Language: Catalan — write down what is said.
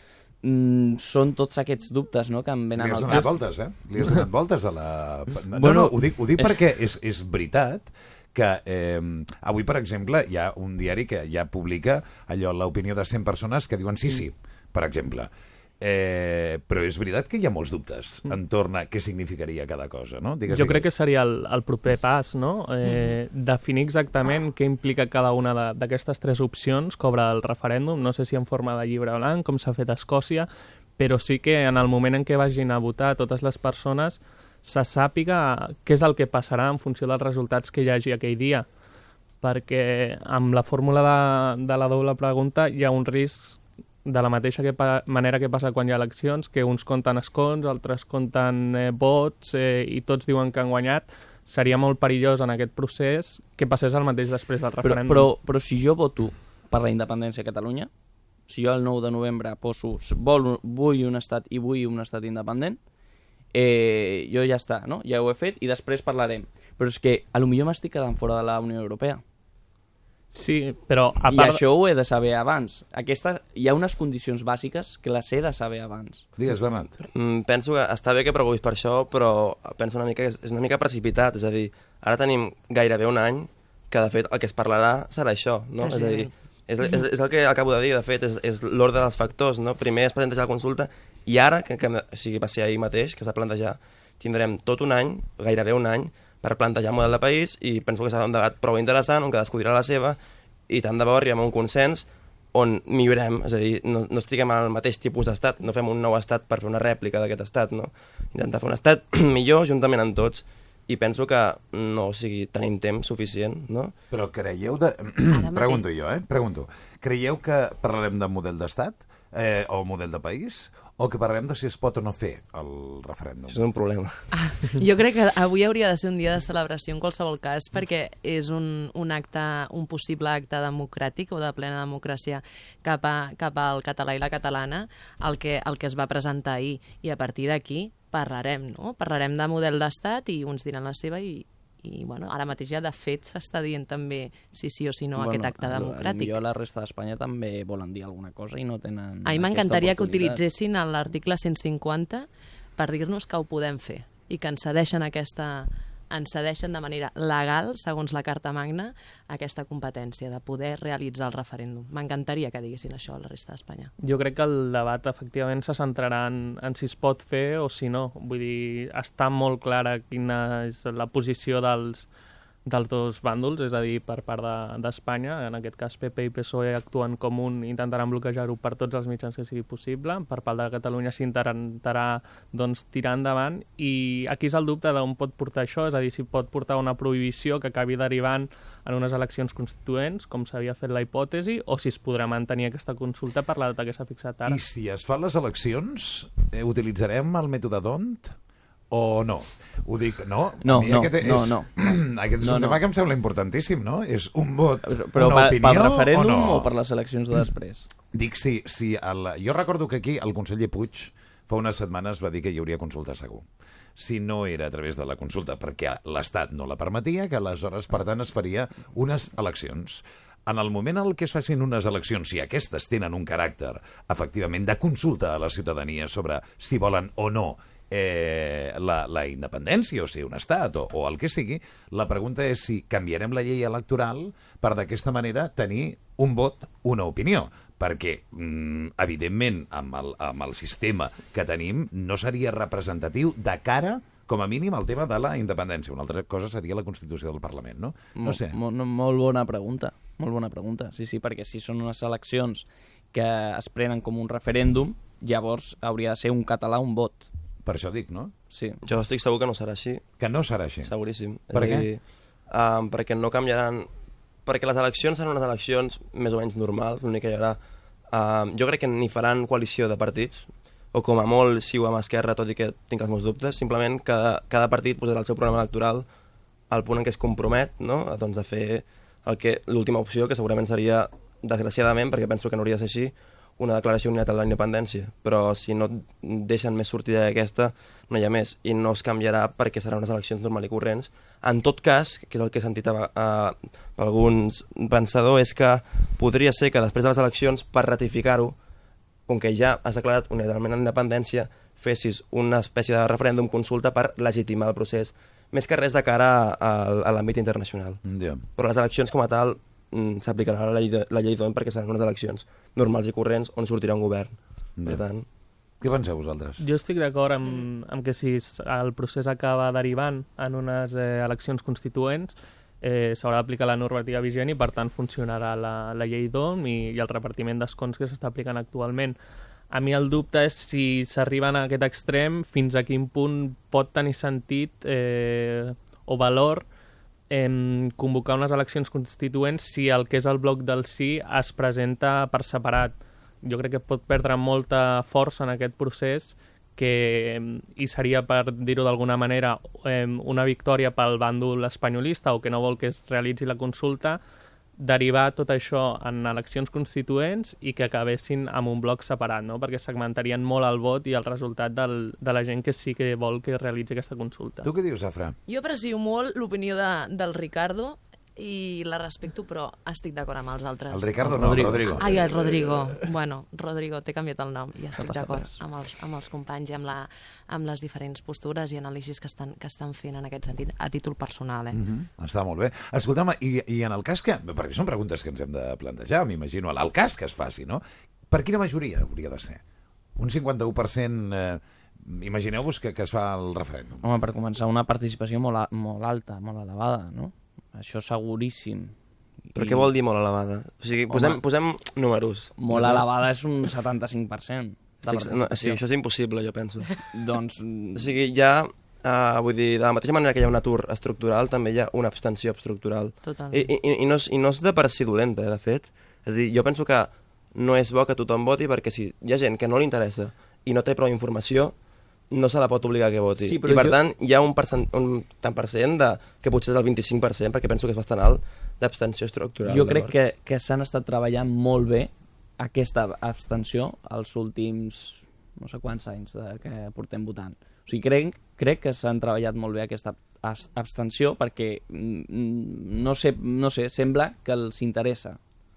mm, són tots aquests dubtes no? que em Li venen has al donat cap. voltes, eh? Li has donat voltes a la... No, Bueno, no, ho dic, ho dic és- perquè és, és veritat que eh, avui, per exemple, hi ha un diari que ja publica allò, l'opinió de 100 persones que diuen sí, sí, per exemple. Eh, però és veritat que hi ha molts dubtes entorn a què significaria cada cosa, no? Digues, Jo crec que seria el, el proper pas, no? Eh, Mhm. Definir exactament què implica cada una d'aquestes tres opcions que obre el referèndum. No sé si en forma de llibre blanc, com s'ha fet a Escòcia, però sí que en el moment en què vagin a votar totes les persones se sàpiga què és el que passarà en funció dels resultats que hi hagi aquell dia. Perquè amb la fórmula de, de la doble pregunta hi ha un risc de la mateixa que manera que passa quan hi ha eleccions, que uns compten escons, altres compten eh, vots eh, i tots diuen que han guanyat, seria molt perillós en aquest procés que passés el mateix després del Però, referèndum. però, però si jo voto per la independència a Catalunya, si jo el 9 de novembre poso vol, vull un estat i vull un estat independent, eh, jo ja està, no? Ja ho he fet i després parlarem. Però és que a lo millor m'estic quedant fora de la Unió Europea. Sí, però a I part... això ho he de saber abans. Aquesta, hi ha unes condicions bàsiques que les he de saber abans. Digues, Bernat. Mm, penso que està bé que preocupis per això, però penso una mica que és, és una mica precipitat. És a dir, ara tenim gairebé un any que, de fet, el que es parlarà serà això, no? És a dir, és, és, és el que acabo de dir, de fet, és, és l'ordre dels factors, no? Primer es planteja la consulta i ara, que, que o sigui, va ser ahir mateix, que s'ha plantejar, tindrem tot un any, gairebé un any, per plantejar un model de país i penso que serà un debat prou interessant on cadascú dirà la seva i tant de bo arribem a un consens on millorem, és a dir, no, no estiguem en el mateix tipus d'estat, no fem un nou estat per fer una rèplica d'aquest estat, no? Intentar fer un estat millor juntament amb tots i penso que no, o sigui, tenim temps suficient, no? Però creieu de... Pregunto jo, eh? Pregunto. Creieu que parlarem de model d'estat eh, o model de país o que parlarem de si es pot o no fer el referèndum? Això és un problema. Jo crec que avui hauria de ser un dia de celebració en qualsevol cas perquè és un, un acte, un possible acte democràtic o de plena democràcia cap, a, cap al català i la catalana el que, el que es va presentar ahir i a partir d'aquí parlarem, no? Parlarem de model d'estat i uns diran la seva i, i bueno, ara mateix ja de fet s'està dient també si sí o si no bueno, aquest acte democràtic. Potser la resta d'Espanya també volen dir alguna cosa i no tenen A mi m'encantaria que utilitzessin l'article 150 per dir-nos que ho podem fer i que ens cedeixen aquesta ens cedeixen de manera legal, segons la Carta Magna, aquesta competència de poder realitzar el referèndum. M'encantaria que diguessin això a la resta d'Espanya. Jo crec que el debat efectivament se centrarà en, en si es pot fer o si no. Vull dir, està molt clara quina és la posició dels, dels dos bàndols, és a dir, per part de- d'Espanya. En aquest cas, PP i PSOE actuen com un, intentaran bloquejar-ho per tots els mitjans que sigui possible. Per part de Catalunya s'intentarà doncs, tirar endavant i aquí és el dubte d'on pot portar això, és a dir, si pot portar una prohibició que acabi derivant en unes eleccions constituents, com s'havia fet la hipòtesi, o si es podrà mantenir aquesta consulta per la data que s'ha fixat ara. I si es fan les eleccions, eh, utilitzarem el mètode d'ont o no? Ho dic, no? No, no, aquest és, no, no. Aquest és No, un no. tema que em sembla importantíssim, no? És un vot, Però una pe- opinió pel referèndum o, no? o per les eleccions de després? Dic, sí, sí el, jo recordo que aquí el conseller Puig fa unes setmanes va dir que hi hauria consulta segur si no era a través de la consulta, perquè l'Estat no la permetia, que aleshores, per tant, es faria unes eleccions. En el moment en el que es facin unes eleccions, si aquestes tenen un caràcter, efectivament, de consulta a la ciutadania sobre si volen o no eh, la, la independència, o sigui, un estat, o, o el que sigui, la pregunta és si canviarem la llei electoral per d'aquesta manera tenir un vot, una opinió perquè, mm, evidentment, amb el, amb el sistema que tenim, no seria representatiu de cara com a mínim el tema de la independència. Una altra cosa seria la Constitució del Parlament, no? No sé. mo- no, molt bona pregunta, molt bona pregunta. Sí, sí, perquè si són unes eleccions que es prenen com un referèndum, llavors hauria de ser un català un vot. Per això dic, no? Sí. Jo estic segur que no serà així. Que no serà així? Seguríssim. Per què? dir, um, perquè no canviaran... Perquè les eleccions seran unes eleccions més o menys normals, l'únic que hi haurà... Um, jo crec que ni faran coalició de partits, o com a molt si ho amb Esquerra, tot i que tinc els meus dubtes, simplement cada, cada partit posarà el seu programa electoral al punt en què es compromet no? a, doncs, a fer el que l'última opció, que segurament seria, desgraciadament, perquè penso que no hauria de ser així, una declaració unilateral de la independència. Però si no deixen més sortida d'aquesta, no hi ha més. I no es canviarà perquè seran unes eleccions normals i corrents. En tot cas, que és el que he sentit a, a, a alguns pensadors, és que podria ser que després de les eleccions, per ratificar-ho, com que ja has declarat unilateralment la independència, fessis una espècie de referèndum consulta per legitimar el procés, més que res de cara a, a l'àmbit internacional. Ja. Però les eleccions com a tal s'aplicarà la llei, de, la llei d'ON perquè seran unes eleccions normals i corrents on sortirà un govern. Per Ja. tant, Què penseu vosaltres? Jo estic d'acord amb, amb que si el procés acaba derivant en unes eh, eleccions constituents, eh, s'haurà d'aplicar la normativa vigent i, per tant, funcionarà la, la llei d'OM i, i el repartiment d'escons que s'està aplicant actualment. A mi el dubte és si s'arriben a aquest extrem, fins a quin punt pot tenir sentit eh, o valor eh, convocar unes eleccions constituents si el que és el bloc del sí es presenta per separat. Jo crec que pot perdre molta força en aquest procés que, i seria, per dir-ho d'alguna manera, em, una victòria pel bàndol espanyolista o que no vol que es realitzi la consulta, derivar tot això en eleccions constituents i que acabessin amb un bloc separat, no? perquè segmentarien molt el vot i el resultat del, de la gent que sí que vol que realitzi aquesta consulta. Tu què dius, Afra? Jo aprecio molt l'opinió de, del Ricardo i la respecto, però estic d'acord amb els altres. El Ricardo no, el Rodrigo. Ai, el Rodrigo. Bueno, Rodrigo, t'he canviat el nom i estic d'acord amb, els, amb els companys i amb, la, amb les diferents postures i anàlisis que estan, que estan fent en aquest sentit a títol personal. Eh? Mm -hmm. Està molt bé. Escolta'm, i, i en el cas que... Perquè són preguntes que ens hem de plantejar, m'imagino. El cas que es faci, no? Per quina majoria hauria de ser? Un 51%... Eh, Imagineu-vos que, que es fa el referèndum. Home, per començar, una participació molt, a, molt alta, molt elevada, no? Això seguríssim. però què vol dir molt elevada? O sigui, posem, Home. posem números. Molt elevada és un 75%. de Estic, no, sí, això és impossible, jo penso. doncs... O sigui, ja... Uh, vull dir, de la mateixa manera que hi ha un atur estructural, també hi ha una abstenció estructural. Totalment. I, i, i, no, és, I no és de per si dolenta, eh, de fet. És a dir, jo penso que no és bo que tothom voti perquè si hi ha gent que no li interessa i no té prou informació, no se la pot obligar que voti. Sí, I per jo- tant, hi ha un, percent, un tant per cent de, que potser és el 25%, perquè penso que és bastant alt, d'abstenció estructural. Jo crec que, que s'han estat treballant molt bé aquesta abstenció els últims no sé quants anys de, que portem votant. O sigui, crec, crec que s'han treballat molt bé aquesta abstenció perquè mm, no sé, no sé, sembla que els interessa.